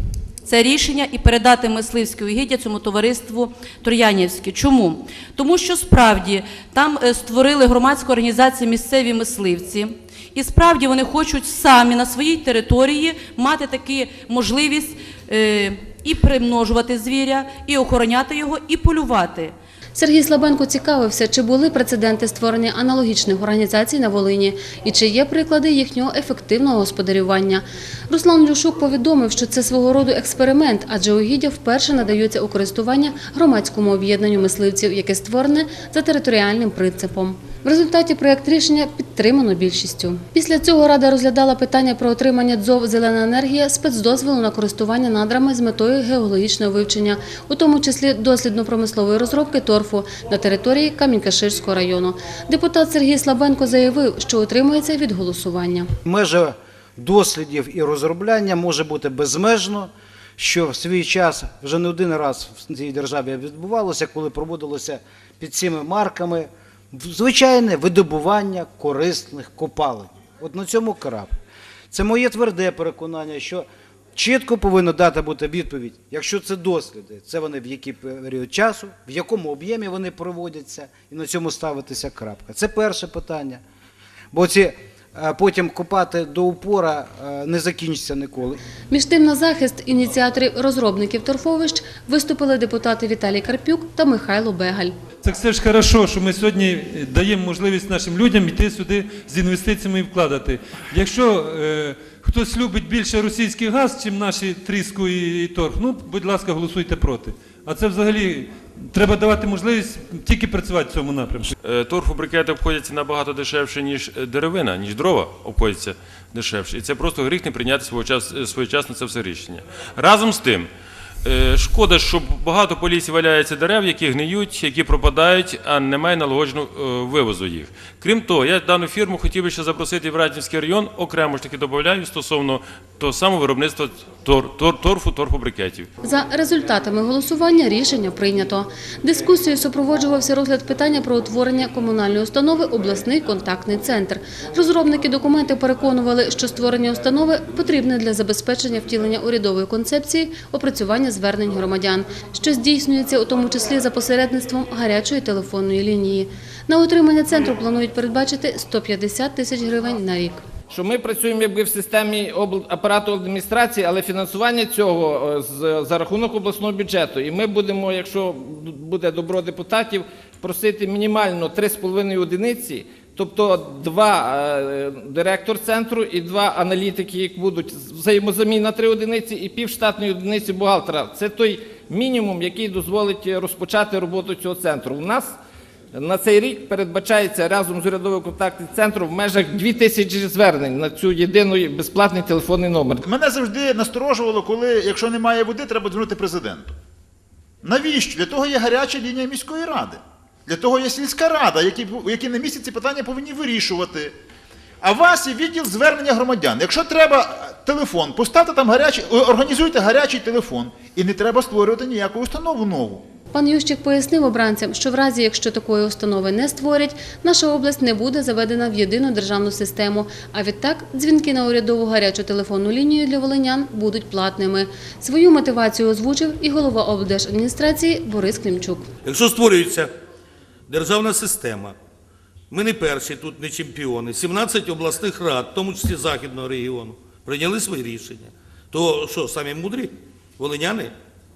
це рішення і передати мисливське угіддя цьому товариству Троянівське. Чому? Тому що справді там е, створили громадську організацію місцеві мисливці. І справді вони хочуть самі на своїй території мати таку можливість е, і примножувати звіря, і охороняти його, і полювати. Сергій Слабенко цікавився, чи були прецеденти створення аналогічних організацій на Волині і чи є приклади їхнього ефективного господарювання. Руслан Люшук повідомив, що це свого роду експеримент, адже угіддя вперше надаються у користування громадському об'єднанню мисливців, яке створене за територіальним принципом. В результаті проєкт рішення підтримано більшістю. Після цього Рада розглядала питання про отримання ДЗОВ «Зелена енергія» спецдозволу на користування надрами з метою геологічного вивчення, у тому числі дослідно-промислової розробки торфу на території Камінькаширського району. Депутат Сергій Слабенко заявив, що утримується від голосування. Межа дослідів і розробляння може бути безмежно, що в свій час вже не один раз в цій державі відбувалося, коли проводилося під цими марками звичайне видобування корисних копалин. От на цьому крапка. Це моє тверде переконання, що чітко повинна дати бути відповідь, якщо це досліди, це вони в який період часу, в якому об'ємі вони проводяться, і на цьому ставитися крапка. Це перше питання. Бо ці потім копати до упора е, не закінчиться ніколи. Між тим на захист ініціаторів розробників торфовищ виступили депутати Віталій Карпюк та Михайло Бегаль. Це все ж хорошо, що ми сьогодні даємо можливість нашим людям йти сюди з інвестиціями і вкладати. Якщо е, хтось любить більше російський газ, чим наші тріску і, і торг, ну, будь ласка, голосуйте проти. А це взагалі треба давати можливість тільки працювати в цьому напрямку. Е, Торфобрикети обходяться набагато дешевше, ніж е, деревина, ніж дрова обходяться дешевше. І це просто гріх не прийняти е, своєчасно це все рішення. Разом з тим, шкода, що багато по лісі валяється дерев, які гниють, які пропадають, а немає налагодженого е, вивозу їх. Крім того, я дану фірму хотів би ще запросити в Ратнівський район, окремо ж таки додаю стосовно того самого виробництва тор, тор, торфу, торфобрикетів. За результатами голосування рішення прийнято. Дискусією супроводжувався розгляд питання про утворення комунальної установи обласний контактний центр. Розробники документу переконували, що створення установи потрібне для забезпечення втілення урядової концепції опрацювання звернень громадян, що здійснюється у тому числі за посередництвом гарячої телефонної лінії. На утримання центру планують передбачити 150 тисяч гривень на рік. що ми працюємо якби в системі апарату адміністрації, але фінансування цього е, за рахунок обласного бюджету. І ми будемо, якщо буде добро депутатів, просити мінімально 3,5 одиниці, тобто два е, директор центру і два аналітики, які будуть взаємозамін на три одиниці, і півштатної одиниці бухгалтера. Це той мінімум, який дозволить розпочати роботу цього центру. У нас на цей рік передбачається разом з урядовим контактним центром в межах 2 тисячі звернень на цю єдиний безплатний телефонний номер. Мене завжди насторожувало, коли, якщо немає води, треба дзвонити президенту. Навіщо? Для того є гаряча лінія міської ради. Для того є сільська рада, які, які на місці ці питання повинні вирішувати. А у вас є відділ звернення громадян. Якщо треба е, телефон, поставте там гарячий, організуйте гарячий телефон. І не треба створювати ніяку установу нову. Пан Ющик пояснив обранцям, що в разі, якщо такої установи не створять, наша область не буде заведена в єдину державну систему. А відтак дзвінки на урядову гарячу телефонну лінію для волинян будуть платними. Свою мотивацію озвучив і голова облдержадміністрації Борис Клімчук. Якщо створюється державна система, ми не перші, тут не чемпіони, 17 обласних рад, в тому числі Західного регіону, прийняли свої рішення. То що, самі мудрі? Волиняни?